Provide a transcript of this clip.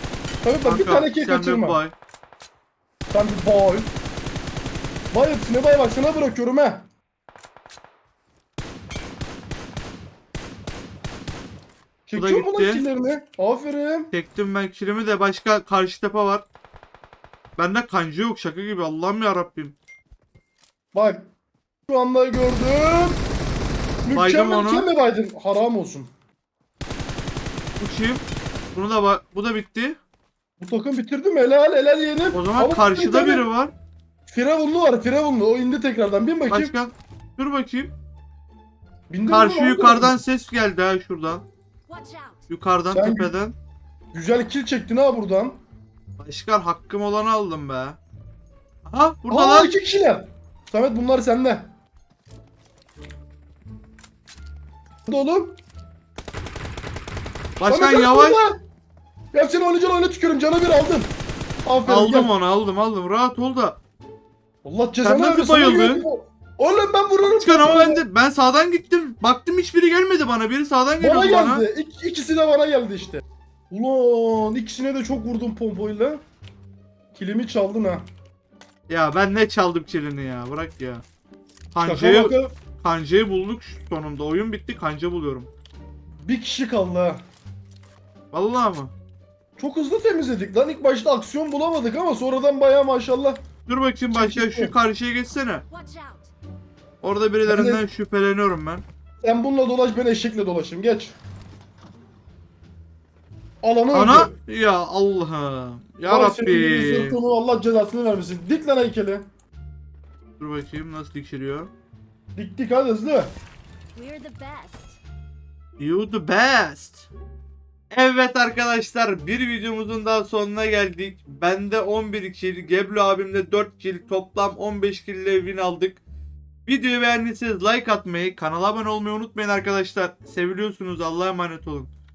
Samet bak bir Kanka, tane kill sen bir kaçırma. bay. Sen bir boy. Bay hepsine bay bak sana bırakıyorum ha. Çekiyor mu lan gitti. killerini? Aferin. Çektim ben killimi de başka karşı tepe var. Bende kancı yok şaka gibi Allah'ım ya Rabbim. Bak. Şu anda gördüm. Baydım Mükemmel onu. mi baydın? Haram olsun. Uçayım. Bunu da ba- bu da bitti. Bu takım bitirdi mi? Helal helal yeğenim. O zaman Ama karşıda biri var. Firavunlu var Firavunlu. O indi tekrardan. Bin bakayım. Başkan. Dur bakayım. Bindirdin Karşı yukarıdan ses geldi ha şuradan. Yukarıdan Sen- tepeden. Güzel kill çektin ha buradan. Başkan hakkım olanı aldım be. Aha burada Aa lan. iki kişiler. Samet bunlar sende. Hadi oğlum. Başkan Samet, yavaş. burada. Ya seni oynayacaksın oyuna tükürüm. Canı bir aldın. Aferin Aldım gel. onu aldım aldım. Rahat ol da. Allah cezanı nasıl vermesin. bayıldın? Oğlum ben vururum. Başkan ama ben de ben sağdan gittim. Baktım hiçbiri gelmedi bana. Biri sağdan Bana geliyordu bana. geldi. İk, ikisi de bana geldi işte. Ulan ikisine de çok vurdum pompoyla. Kilimi çaldın ha. Ya ben ne çaldım kilini ya. Bırak ya. Şaka Kancayı, kancayı bulduk sonunda. Oyun bitti kanca buluyorum. Bir kişi kaldı ha. Vallahi mı? Çok hızlı temizledik lan. İlk başta aksiyon bulamadık ama sonradan bayağı maşallah. Dur bakayım başka Çekil. şu karşıya geçsene. Orada birilerinden şüpheleniyorum ben. Sen bununla dolaş ben eşekle dolaşayım. Geç. Alanı Ana öldü. ya Allah'ım. Ya Ay senin gibi Rabbi. sırtını Allah cezasını vermesin. Dik lan heykeli. Dur bakayım nasıl dikiliyor. Dik dik hadi hızlı. We're the best. You the best. Evet arkadaşlar bir videomuzun daha sonuna geldik. Bende 11 kill, Geblo abimde 4 kill, toplam 15 kill ile win aldık. Videoyu beğendiyseniz like atmayı, kanala abone olmayı unutmayın arkadaşlar. Seviliyorsunuz Allah'a emanet olun.